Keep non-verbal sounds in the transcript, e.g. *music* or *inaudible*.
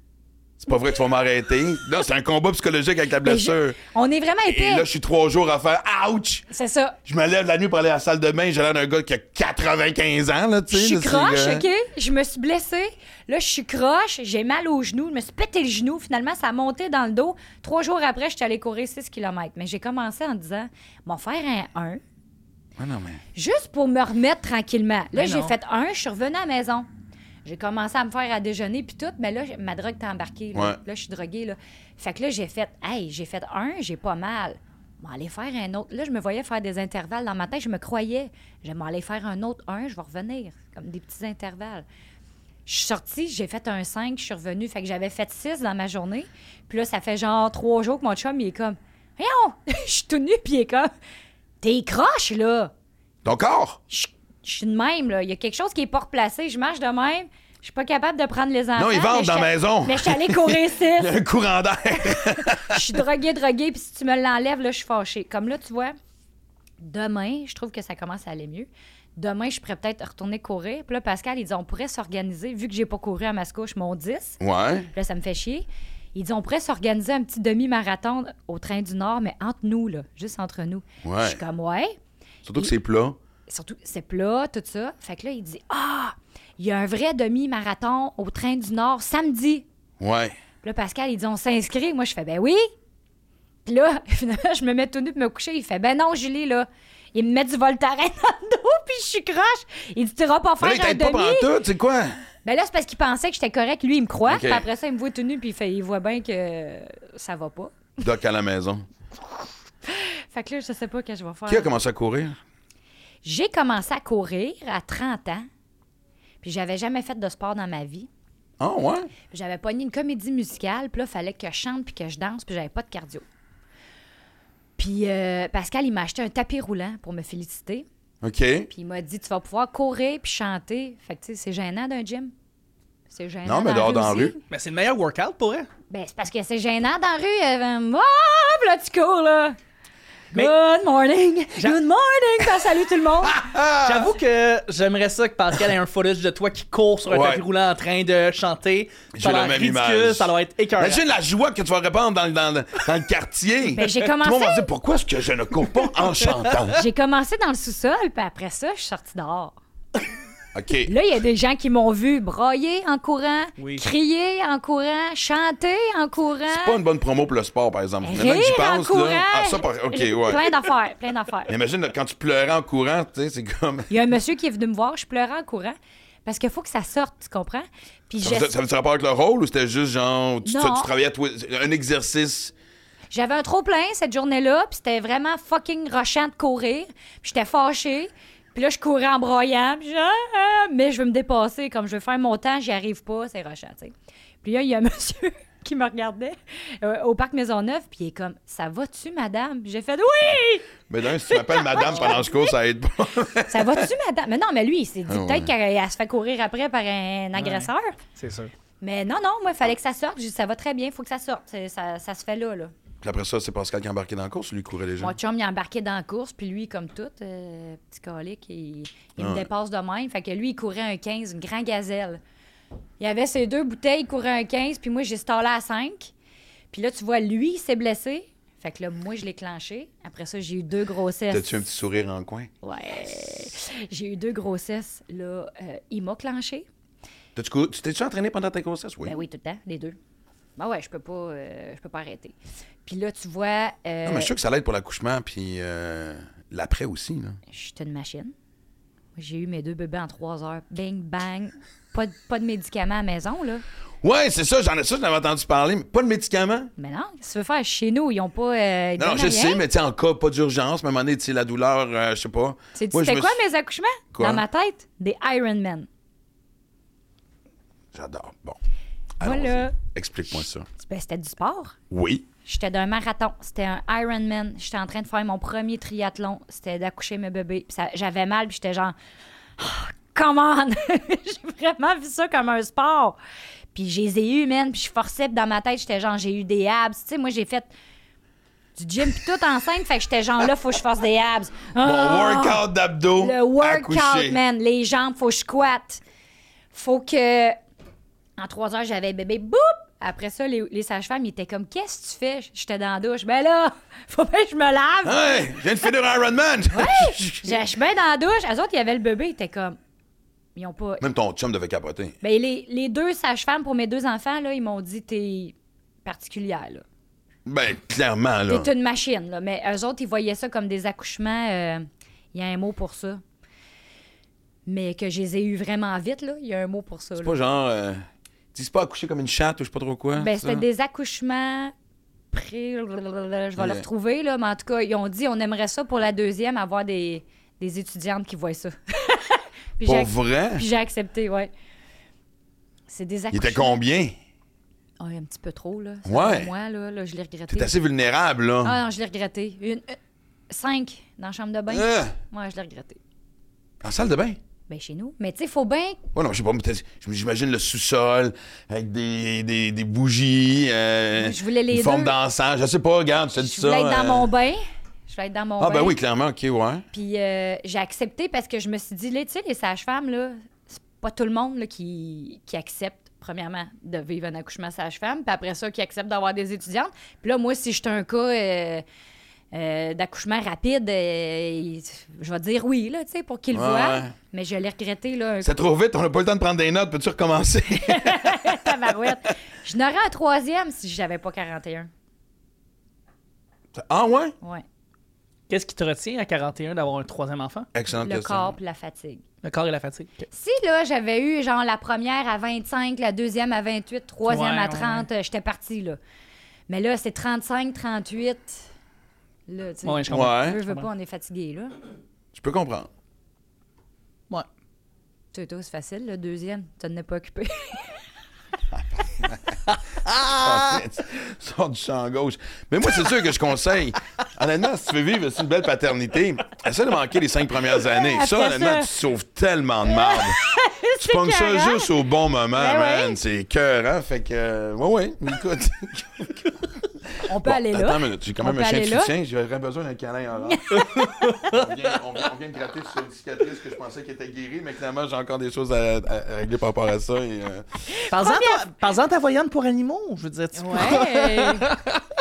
C'est pas vrai que tu vas m'arrêter. Là, c'est un combat psychologique avec la Ben, je- blessure. On est vraiment Et épais. là, je suis trois jours à faire ouch! C'est ça. Je me lève la nuit pour aller à la salle de bain, j'ai l'air d'un gars qui a 95 ans, là, tu Je sais. suis là, c'est, croche, euh, OK? Je me suis blessée. Là, je suis croche. J'ai mal au genou. Je me suis pété le genou. Finalement, ça a monté dans le dos. Trois jours après, je suis allée courir 6 km. Mais j'ai commencé en disant, m'en faire un 1, Ouais, Ah, non, mais- juste pour me remettre tranquillement. Là, Mais j'ai non. fait un, je suis revenue à la maison. J'ai commencé à me faire à déjeuner puis tout, mais là, j'ai- ma drogue t'a embarquée. Là, Ouais. Là, je suis droguée. Là. Fait que là, j'ai fait, hey, j'ai fait un, j'ai pas mal. Je vais aller faire un autre. Là, je me voyais faire des intervalles dans ma tête, je me croyais. Je vais aller faire un autre un, je vais revenir, comme des petits intervalles. Je suis sortie, j'ai fait un 5, je suis revenue. Fait que j'avais fait 6 dans ma journée. Puis là, ça fait genre trois jours que mon chum, il est comme, voyons, *laughs* je suis tout nu, puis il est comme, t'es croche, là Ton corps! je je suis de même, là. Il y a quelque chose qui est pas replacé. Je marche de même. Je suis pas capable de prendre les enfants. Non, ils vendent mais je dans suis- la maison. Mais je suis allée *laughs* courir Il y a six. un courant d'air! Je suis droguée, droguée. Puis si tu me l'enlèves, là, je suis fâchée. Comme là, tu vois, demain, je trouve que ça commence à aller mieux. Demain, je pourrais peut-être retourner courir. Puis là, Pascal, il dit, on pourrait s'organiser. Vu que j'ai pas couru à Mascouche, mon 10. *laughs* ouais. Puis là, ça me fait chier. Ils dit, on pourrait s'organiser un petit demi-marathon au train du Nord, mais entre nous, là, juste entre nous. Ouais. Je suis comme, ouais. Surtout que c'est plat. surtout, c'est plat, tout ça. Fait que là, il dit Ah, il y a un vrai demi-marathon au train du Nord samedi. Ouais. Puis Là, Pascal, il dit On s'inscrit. Moi, je fais Ben oui. Puis là, *laughs* finalement, je me mets tout nu pour me coucher. Il fait Ben non, Julie, là. Il me met du Voltaren *laughs* dans le dos, puis je suis croche. Il dit T'iras pas Mais faire là, il un t'aide pas pendant demi. tout, tu sais quoi? Ben là, c'est parce qu'il pensait que j'étais correct. Lui, il me croit. Ok. Puis après ça, il me voit tout nu, puis il, fait, il voit bien que ça va pas. Doc à la maison. Fait que là, je sais pas que je vais faire. Qui a commencé à courir? J'ai commencé à courir à 30 ans, puis j'avais jamais fait de sport dans ma vie. Ah, ouais? Puis J'avais pogné une comédie musicale, puis là, fallait que je chante puis que je danse, puis j'avais pas de cardio. Puis euh, Pascal, il m'a acheté un tapis roulant pour me féliciter. OK. Puis il m'a dit, tu vas pouvoir courir puis chanter. Fait que, tu sais, c'est gênant d'un gym. C'est gênant. Non, mais dehors dans la aussi. rue. Mais c'est le meilleur workout pour elle. Oh, Ben, c'est parce que c'est gênant dans la rue. euh, euh, Ah, puis là, tu cours, là. Mais- Good morning! J'a- Good morning! Ben, salut tout le monde! J'avoue que j'aimerais ça que Pascal ait un footage de toi qui court sur un Ouais. tapis roulant en train de chanter. J'ai Ça va la être même ridicule, image. ça va être écœurant. Imagine la joie que tu vas répandre dans, le- dans, le- dans le quartier. Ben, j'ai Tout le monde commencé. va dire pourquoi est-ce que je ne cours pas en chantant. J'ai commencé dans le sous-sol, puis après ça, je suis sortie dehors. OK. Là, il y a des gens qui m'ont vu broyer en courant, Oui. crier en courant, chanter en courant. C'est pas une bonne promo pour le sport, par exemple. Maintenant que rire j'y en pense, courant. là. Ah, ça, par- OK, ouais. Plein d'affaires, plein d'affaires. Mais Imagine là, quand tu pleurais en courant, tu sais, c'est comme. Il y a un monsieur qui est venu me voir, je pleurais en courant parce qu'il faut que ça sorte, tu comprends? Puis Ça j'ess- faisait- ça avait-tu rapport avec le rôle ou c'était juste genre. Tu, tu- Non. tu travaillais à toi- un exercice. j'avais un trop-plein cette journée-là, puis c'était vraiment fucking rochant de courir. Puis j'étais fâchée. Puis là, je courais en broyant. puis je- ah, ah, mais je veux me dépasser. Comme je veux faire mon temps, j'y arrive pas, c'est rochant, tu sais. Puis là, il y a un *laughs* monsieur qui me regardait euh, au parc Maisonneuve, puis il est comme Ça va-tu, madame? Puis j'ai *laughs* fait Oui! Mais d'un, si tu *laughs* m'appelles madame pendant ce cours, ça aide pas. Ça va-tu, madame? Mais non, mais lui, il s'est dit Ah peut-être qu'elle elle se fait courir après par un agresseur. C'est sûr. Mais non, non, moi, il fallait que ça sorte. J'ai dit, ça va très bien, il faut que ça sorte. C'est- Ça, ça se fait là, là. Puis après ça, c'est Pascal qui a embarqué dans la course, lui courait les gens. Mon chum, il a embarqué dans la course, puis lui, comme tout, euh, petit colique, il, il me dépasse de même. Fait que lui, il courait un 15, une grande gazelle. Il avait ses deux bouteilles, il courait un 15, puis moi, j'ai stallé à 5. Puis là, tu vois, lui, il s'est blessé. Fait que là, moi, je l'ai clenché. Après ça, j'ai eu deux grossesses. T'as-tu un petit sourire en coin? Ouais. J'ai eu deux grossesses, là. euh, il m'a clenché. T'as-tu cou- Tu t'es-tu entraîné pendant ta grossesse? Oui. Ben oui, tout le temps, les deux. Ben ouais, je peux pas, euh, je peux pas arrêter. Puis là, tu vois, euh, Non, Ah, mais je suis sûr que ça l'aide pour l'accouchement, puis euh, l'après aussi. Là. je suis une machine. J'ai eu mes deux bébés en trois heures. Bing, bang. Pas de, pas de médicaments à la maison, là. Ouais, c'est ça, j'en ai ça, j'en avais entendu parler, mais pas de médicaments. Mais non, qu'est-ce que tu veux faire chez nous? Ils ont pas. euh, ils Non, non, donnent je rien. sais, mais tu sais, en cas, pas d'urgence, mais à un moment donné, tu sais, la douleur, euh, je sais pas. C'est dit, Moi, je c'était me quoi suis- mes accouchements? Quoi? Dans ma tête, des Iron Man. J'adore. Bon. Voilà. Allons-y. Explique-moi ça. Ben, c'était du sport. Oui. J'étais d'un marathon. C'était un Ironman. J'étais en train de faire mon premier triathlon. C'était d'accoucher mes bébés. Puis ça- J'avais mal, puis j'étais genre, Ah, come on! *laughs* j'ai vraiment vu ça comme un sport. Puis je les ai eus, man. Puis je forçais, puis dans ma tête, j'étais genre, j'ai eu des abs. Tu sais, moi, j'ai fait du gym, puis tout enceinte. Fait que j'étais genre, là, faut que je force des abs. Mon Ah! workout d'abdos. Le workout, accouché. man. Les jambes, faut que je squatte. Faut que. En trois heures, j'avais bébé. Boum! Après ça, les, les sages-femmes, ils étaient comme Qu'est-ce que tu fais? J'étais dans la douche. Ben là, *laughs* faut bien que je me lave. Ouais, je viens de finir Iron Man. J'ai- *laughs* Je suis bien dans la douche. Eux autres, il y avait le bébé. Ils étaient comme. Ils ont pas. *laughs* Même ton chum devait capoter. Ben, les, les deux sages-femmes pour mes deux enfants, là, ils m'ont dit T'es particulière, là. Ben, clairement, là. T'es une machine, là. Mais eux autres, ils voyaient ça comme des accouchements. euh, Il y a un mot pour ça. Mais que je les ai eus vraiment vite, là. Il y a un mot pour ça. C'est là. pas genre. Euh, dis pas accouché comme une chatte ou je sais pas trop quoi. Ben, Ah, ça? c'était des accouchements pré... Je vais le Ok. retrouver, là. Mais en tout cas, ils ont dit on aimerait ça pour la deuxième, avoir des, des étudiantes qui voient ça. *laughs* puis j'ai Pour ac- vrai? puis j'ai accepté, ouais. C'est des Il accouchements. était combien? Ah, un petit peu trop, là. Ça, Ouais. pour Moi, là, là, je l'ai regretté. T'es assez vulnérable, là. Ah non, je l'ai regretté. Une... euh, Cinq dans la chambre de bain. Ah, Moi, je l'ai regretté. en salle de bain? Ben, chez nous. Mais tu sais, faut bien... Ouais, non, je sais pas, mais peut-être- j'imagine le sous-sol avec des, des, des bougies, euh, Je voulais les une forme deux. d'encens, je sais pas, regarde, tu te dis Je ça. voulais être dans euh, mon bain. Je voulais être dans mon Ah bain. ben oui, clairement, ok, ouais. Puis euh, j'ai accepté parce que je me suis dit, là, tu sais, les sages-femmes, là, c'est pas tout le monde là, qui, qui accepte, premièrement, de vivre un accouchement sage-femme, puis après ça, qui accepte d'avoir des étudiantes. Puis là, moi, si j'étais un cas euh, euh, d'accouchement rapide, euh, il- je vais dire oui, là, tu sais, pour qu'ils le Ouais, voient. ouais. Mais je l'ai regretté, là, *laughs* un C'est trop vite, on n'a pas le temps de prendre des notes, peux-tu *laughs* recommencer? tabarouette. Je n'aurais un troisième si j'avais pas 41. ah ouais? Ouais. Qu'est-ce qui te retient à 41 d'avoir un troisième enfant? Excellente Le question. corps puis la fatigue. Le corps et la fatigue. Si là, j'avais eu genre la première à 25, la deuxième à 28, troisième Ouais, à 30, euh, j'étais partie là. Mais là, c'est 35, 38. Là, tu sais, Ouais, je comprends. je veux, Ouais, veux pas, on est fatigué là. je peux comprendre. Ouais. Tu sais, toi, c'est facile, le deuxième, tu n'en es pas occupé. Ah! *laughs* Sors du champ gauche. Mais moi, c'est sûr que je conseille. Honnêtement, si tu veux vivre une belle paternité, essaie de manquer les cinq premières années. Ça, Après honnêtement, ça- tu te sauves tellement de *laughs* marde. tu pognes ça carré. juste au bon moment, Ben man. oui. *laughs* C'est cœur, hein? Fait que, euh, ouais, ouais. Écoute. *laughs* On peut Bon, aller Attends là. une minute, j'ai quand On même peut un chien de aller là. soutien, j'aurais besoin d'un câlin *laughs* en l'air. on, vient, on vient- on vient de gratter sur une cicatrice que je pensais qu'elle était guérie, mais finalement, j'ai encore des choses à, à- à régler par rapport à ça. Et, euh, Par exemple, par exemple, ta voyante pour animaux, je veux dire. tu- Ouais.